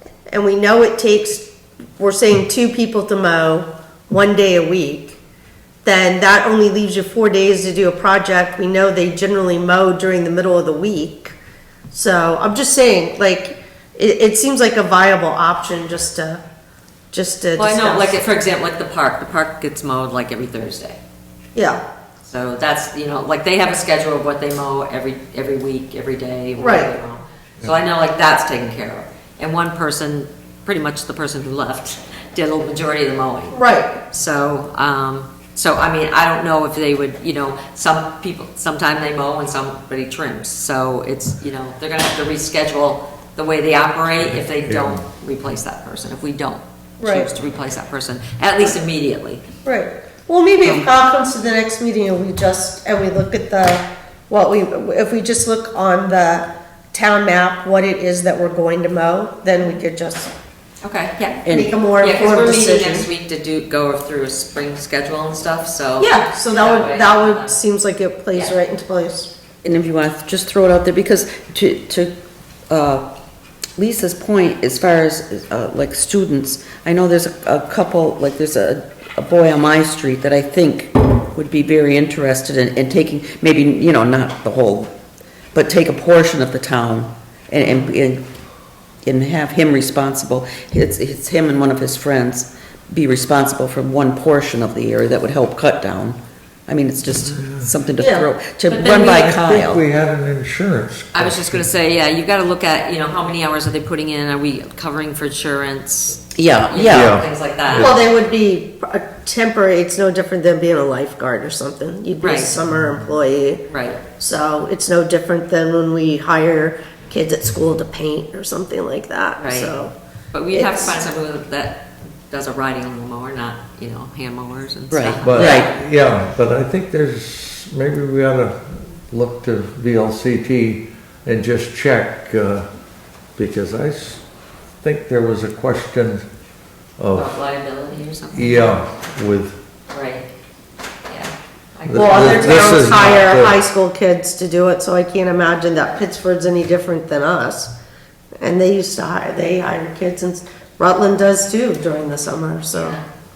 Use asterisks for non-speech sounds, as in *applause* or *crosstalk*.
and we know it takes, we're saying two people to mow, one day a week, then that only leaves you four days to do a project, we know they generally mow during the middle of the week. So I'm just saying, like, it, it seems like a viable option just to, just to Well, I discuss. know, like, for example, like the park, the park gets mowed like every Thursday. Yeah. So that's, you know, like they have a schedule of what they mow every, every week, every day. what Right. they mow. So I know like that's taken care of. And one person, pretty much the person who left, *laughs* did a majority of the mowing. Right. So, um, so I mean, I don't know if they would, you know, some people, sometime they mow and somebody trims. So it's, you know, they're gonna have to reschedule the way they operate if they don't replace that person, if we don't Right. choose to replace that person, at least immediately. Right. Well, maybe if Um, Kyle comes to the next meeting and we just, and we look at the, what we, if we just look on the town map, what it is that we're going to mow, then we could just Okay, yeah. make a more Yeah, 'cause informed we're meeting next decision. week to do, go through a spring schedule and stuff, Oh, so. Yeah, so that way, would, that uh, would, seems like it plays Yeah. right into place. And if you want to just throw it out there, because to, to uh, Lisa's point, as far as uh, like students, I know there's a a couple, like there's a, a boy on my street that I think would be very interested in, in taking, maybe, you know, not the whole, but take a portion of the town and, and- and, and have him responsible. It's, it's him and one of his friends be responsible for one portion of the area that would help cut down. I mean, it's just something to Yeah. throw, to But then run we- by I Kyle. I think we had an insurance. I was just gonna say, yeah, you gotta look at, you know, how many hours are they putting in, are we covering for insurance? Yeah, You yeah. know, Things like that. Well, they would be a temporary, it's no different than being a lifeguard or something. You'd be a Right. summer employee. Right, So it's no different than when we hire kids at school to paint or something like that, Right. so. but we have to It's- find someone that does a riding mower, not, you know, hand mowers and Right. stuff. But, Right. yeah, but I think there's, maybe we ought to look to VLCT and just check, uh, because I s- think there was a question of, About Liability or something. yeah, with, Right, yeah. I- The- Well, other This towns is not hire good. high school kids to do it, so I can't imagine that Pittsford's any different than us. And they used to hire, they hire kids and Rutland does too during the summer, so.